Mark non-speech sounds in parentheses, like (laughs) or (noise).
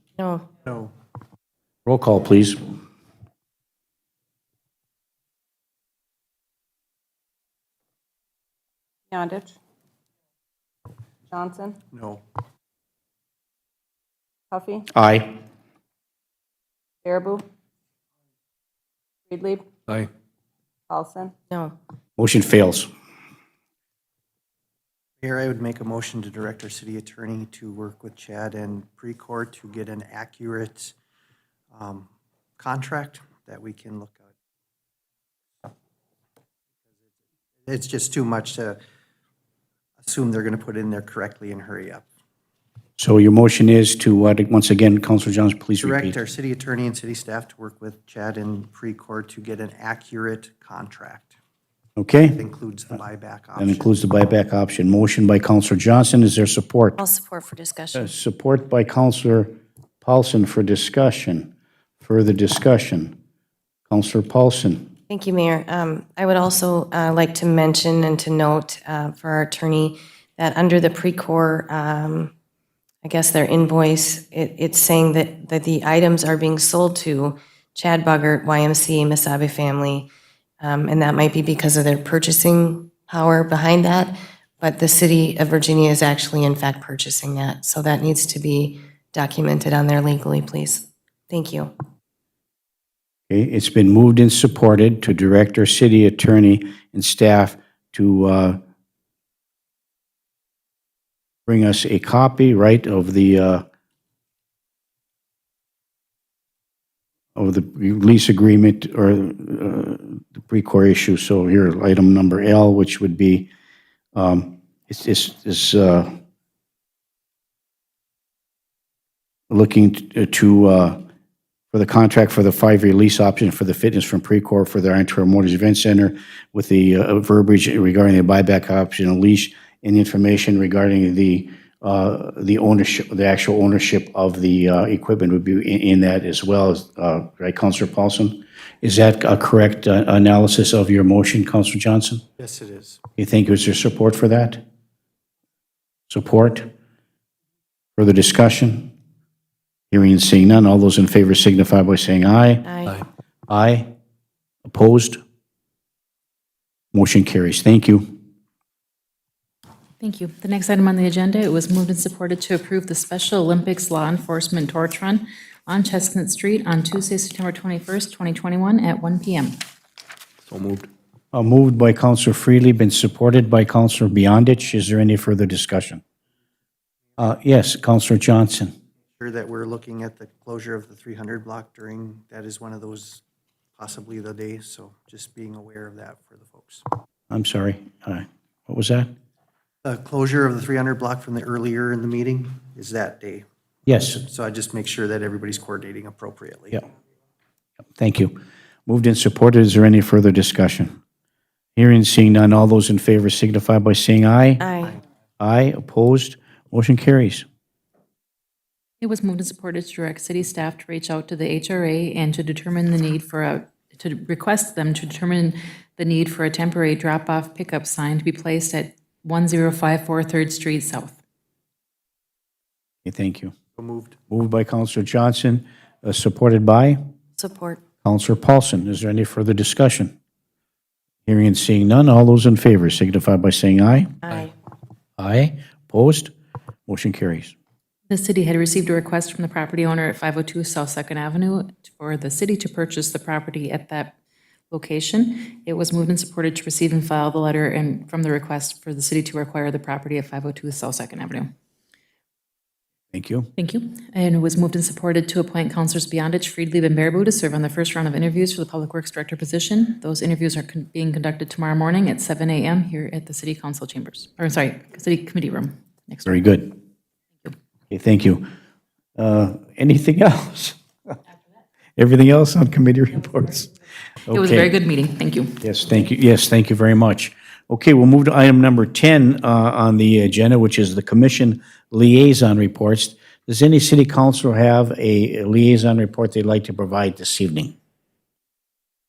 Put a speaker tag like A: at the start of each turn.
A: No.
B: No.
C: Roll call, please.
D: Yondich. Johnson.
B: No.
D: Huffy.
C: Aye.
D: Baraboo. Freedle.
B: Aye.
D: Paulson.
A: No.
C: Motion fails.
B: Mayor, I would make a motion to direct our city attorney to work with Chad and Precor to get an accurate um, contract that we can look at. It's just too much to assume they're going to put in there correctly and hurry up.
C: So your motion is to, what, once again, Counselor Johns, please repeat.
B: Direct our city attorney and city staff to work with Chad and Precor to get an accurate contract. That
C: Okay,
B: includes the buyback
C: that
B: option.
C: includes the buyback option. Motion by Counselor Johnson, is there support?
A: I'll support for discussion.
C: Support by Counselor Paulson for discussion. Further discussion. Counselor Paulson.
A: Thank you, Mayor. Um, I would also uh, like to mention and to note uh, for our attorney that under the Precor, um, I guess their invoice, it- it's saying that that the items are being sold to Chad Buggert, YMCA, Misabe family, Um, and that might be because of their purchasing power behind that, but the city of Virginia is actually in fact purchasing that. So that needs to be documented on there legally, please. Thank you.
C: Okay, it's been moved and supported to direct our city attorney and staff to uh, bring us a copy, right, of the, uh, of the lease agreement or uh, the Precor issue. So here, item number L, which would be, um, it's, it's, it's uh, looking t- to, uh, for the contract for the five-year lease option for the fitness from Precor for their Antero Motors Event Center with the uh, verbiage regarding the buyback option and lease and information regarding the, uh, the ownership, the actual ownership of the uh, equipment would be in in that as well, as, uh, right, Counselor Paulson? Is that a correct uh, analysis of your motion, Counselor Johnson?
B: Yes, it is.
C: You think, is there support for that? Support? Further discussion? Hearing and seeing none, all those in favor signify by saying aye.
A: Aye.
C: Aye. Opposed? Motion carries. Thank you.
E: Thank you. The next item on the agenda, it was moved and supported to approve the Special Olympics Law Enforcement Torch Run on Chestnut Street on Tuesday, September 21st, 2021, at 1 PM.
C: Uh, Moved by Counselor Freely, been supported by Counselor Beyondich. Is there any further discussion? Uh, Yes, Counselor Johnson.
B: sure that we're looking at the closure of the 300 block during, that is one of those, possibly the day, so just being aware of that for the folks.
C: I'm sorry. Uh, What was that?
B: The closure of the 300 block from the earlier in the meeting is that day,
C: Yes.
B: so I just make sure that everybody's coordinating appropriately.
C: Yeah. Thank you. Moved and supported. Is there any further discussion? Hearing, seeing none. All those in favor signify by saying aye.
A: Aye.
C: Aye. Opposed? Motion carries.
E: It was moved and supported to direct city staff to reach out to the HRA and to determine the need for a, to request them to determine the need for a temporary drop-off pickup sign to be placed at 1054 Third Street South.
C: Okay, Thank you.
B: So moved.
C: Moved by Counselor Johnson, uh, supported by
A: Support.
C: Counselor Paulson. Is there any further discussion? Hearing and seeing none, all those in favor signify by saying aye.
A: Aye.
C: Aye. Opposed? Motion carries.
E: The city had received a request from the property owner at 502 South Second Avenue for the city to purchase the property at that location. It was moved and supported to receive and file the letter and from the request for the city to acquire the property at 502 South Second Avenue.
C: Thank you.
E: Thank you. And it was moved and supported to appoint Counselors Beyondich, Friedlieb, and Baraboo to serve on the first round of interviews for the Public Works Director position. Those interviews are con- being conducted tomorrow morning at 7 a.m. here at the City Council chambers, or sorry, City Committee Room. Next
C: Very good. Okay, thank you. Uh, Anything (laughs) else? Everything else on committee reports?
E: It was a very good meeting. Thank you.
C: Yes, thank you. Yes, thank you very much. Okay, we'll move to item number 10 uh, on the agenda, which is the commission liaison reports. Does any city council have a liaison report they'd like to provide this evening?